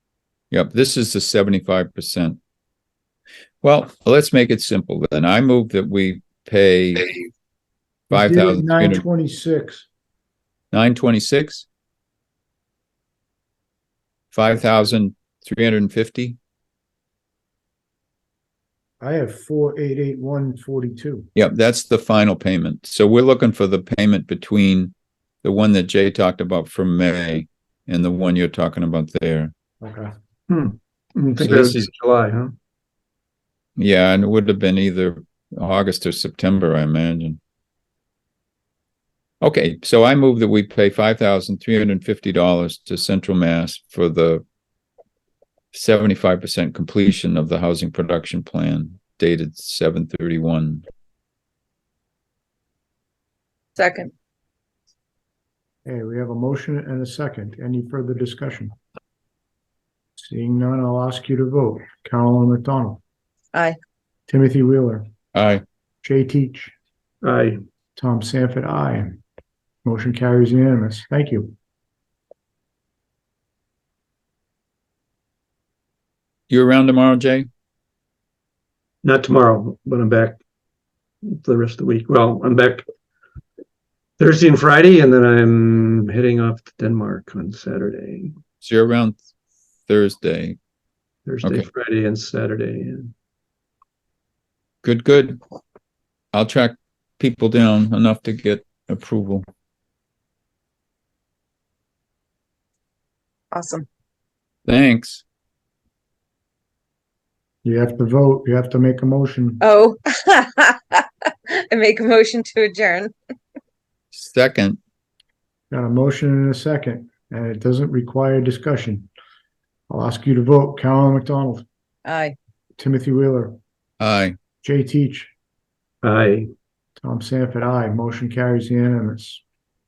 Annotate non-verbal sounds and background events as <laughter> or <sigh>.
Yep, this is the seventy-five percent. Well, let's make it simple then. I move that we pay five thousand, Nine twenty-six. nine twenty-six? Five thousand three hundred and fifty? I have four eight eight one forty-two. Yep, that's the final payment. So we're looking for the payment between the one that Jay talked about from May and the one you're talking about there. Okay. I So Hmm. think that this was is- July, huh? Yeah, and it would have been either August or September, I imagine. Okay, so I move that we pay five thousand three hundred and fifty dollars to Central Mass for the seventy-five percent completion of the housing production plan dated seven thirty-one. Second, Hey, we have a motion and a second. Any further discussion? Seeing none, I'll ask you to vote. Carolyn McDonald. Aye. Timothy Wheeler, Aye. Jay Teach, Aye. Tom Sanford, aye. Motion carries unanimous. Thank you. You around tomorrow, Jay? Not tomorrow, but I'm back for the rest of the week. Well, I'm back Thursday and Friday, and then I'm heading off to Denmark on Saturday, So you're around Thursday. Thursday, Okay. Friday, and Saturday. And Good, good. I'll track people down enough to get approval. awesome. Thanks. You have to vote. You have to make a motion. Oh. <laughs> I make a motion to adjourn. Second, Got a motion and a second, and it doesn't require discussion. I'll ask you to vote. Carolyn McDonald, Aye. Timothy Wheeler, aye. Jay Teach, I. Tom Sanford, aye. Motion carries unanimous.